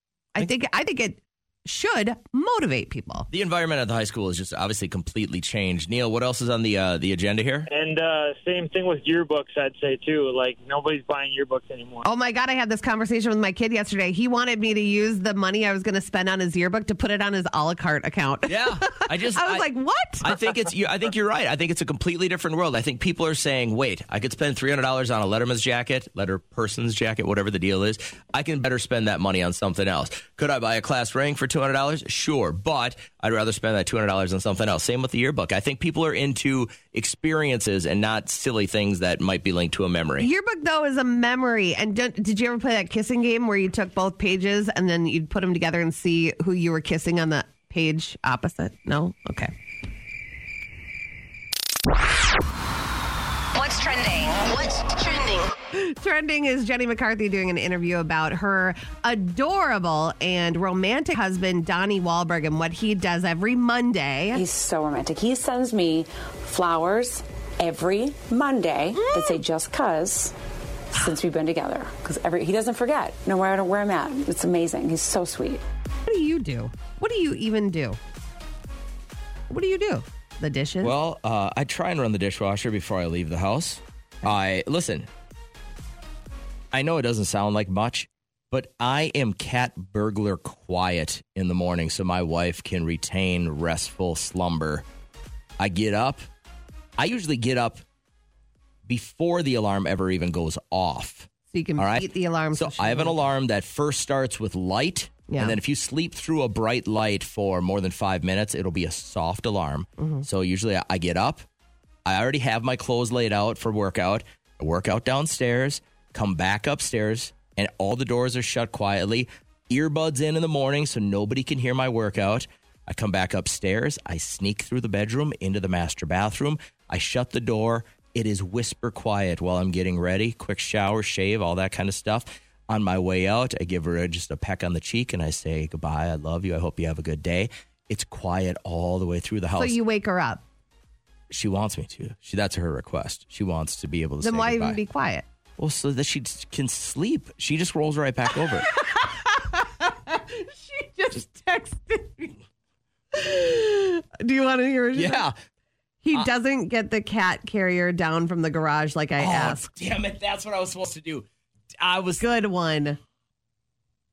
I think I think it should motivate people. The environment at the high school is just obviously completely changed. Neil, what else is on the uh, the agenda here? And uh, same thing with yearbooks, I'd say too. Like nobody's buying yearbooks anymore. Oh my God, I had this conversation with my kid yesterday. He wanted me to use the money I was going to spend on his yearbook to put it on his a la carte account. Yeah, I just I was like, what? I think it's. you- I think you're right. I think it's a completely different world. I think people are saying, "Wait, I could spend three hundred dollars on a Letterman's jacket, letter person's jacket, whatever the deal is. I can better spend that money on something else. Could I buy a class ring for two hundred dollars? Sure, but I'd rather spend that two hundred dollars on something else. Same with the yearbook. I think people are into experiences and not silly things that might be linked to a memory. Yearbook though is a memory. And don't, did you ever play that kissing game where you took both pages and then you'd put them together and see who you were kissing on the page opposite? No, okay. What's trending? What's trending? Trending is Jenny McCarthy doing an interview about her adorable and romantic husband Donnie Wahlberg and what he does every Monday. He's so romantic. He sends me flowers every Monday that say just cuz since we've been together cuz every he doesn't forget no matter where I'm at. It's amazing. He's so sweet. What do you do? What do you even do? What do you do? The dishes? Well, uh, I try and run the dishwasher before I leave the house. I listen. I know it doesn't sound like much, but I am cat burglar quiet in the morning so my wife can retain restful slumber. I get up. I usually get up before the alarm ever even goes off. so you can All right. beat the alarm. So she I have an won't- alarm that first starts with light. Yeah. And then if you sleep through a bright light for more than five minutes, it'll be a soft alarm. Mm-hmm. So usually I- I get up. I already have my clothes laid out for workout. I work out downstairs, come back upstairs, and all the doors are shut quietly. Earbuds in in the morning so nobody can hear my workout. I come back upstairs. I sneak through the bedroom into the master bathroom. I shut the door. It is whisper quiet while I'm getting ready. Quick shower, shave, all that kind of stuff. On my way out, I give her just a peck on the cheek and I say, Goodbye. I love you. I hope you have a good day. It's quiet all the way through the house So you wake her up. she wants me to. She that's her request. She wants to be able to. Then say why goodbye. even be quiet? Well, so that she just can sleep. She just rolls right back over. She just texted me. Do you want to hear? What she said? yeah. Uh, He doesn't get the cat carrier down from the garage like Oh, I asked. damn it! That's what I was supposed to do. I was. Good one.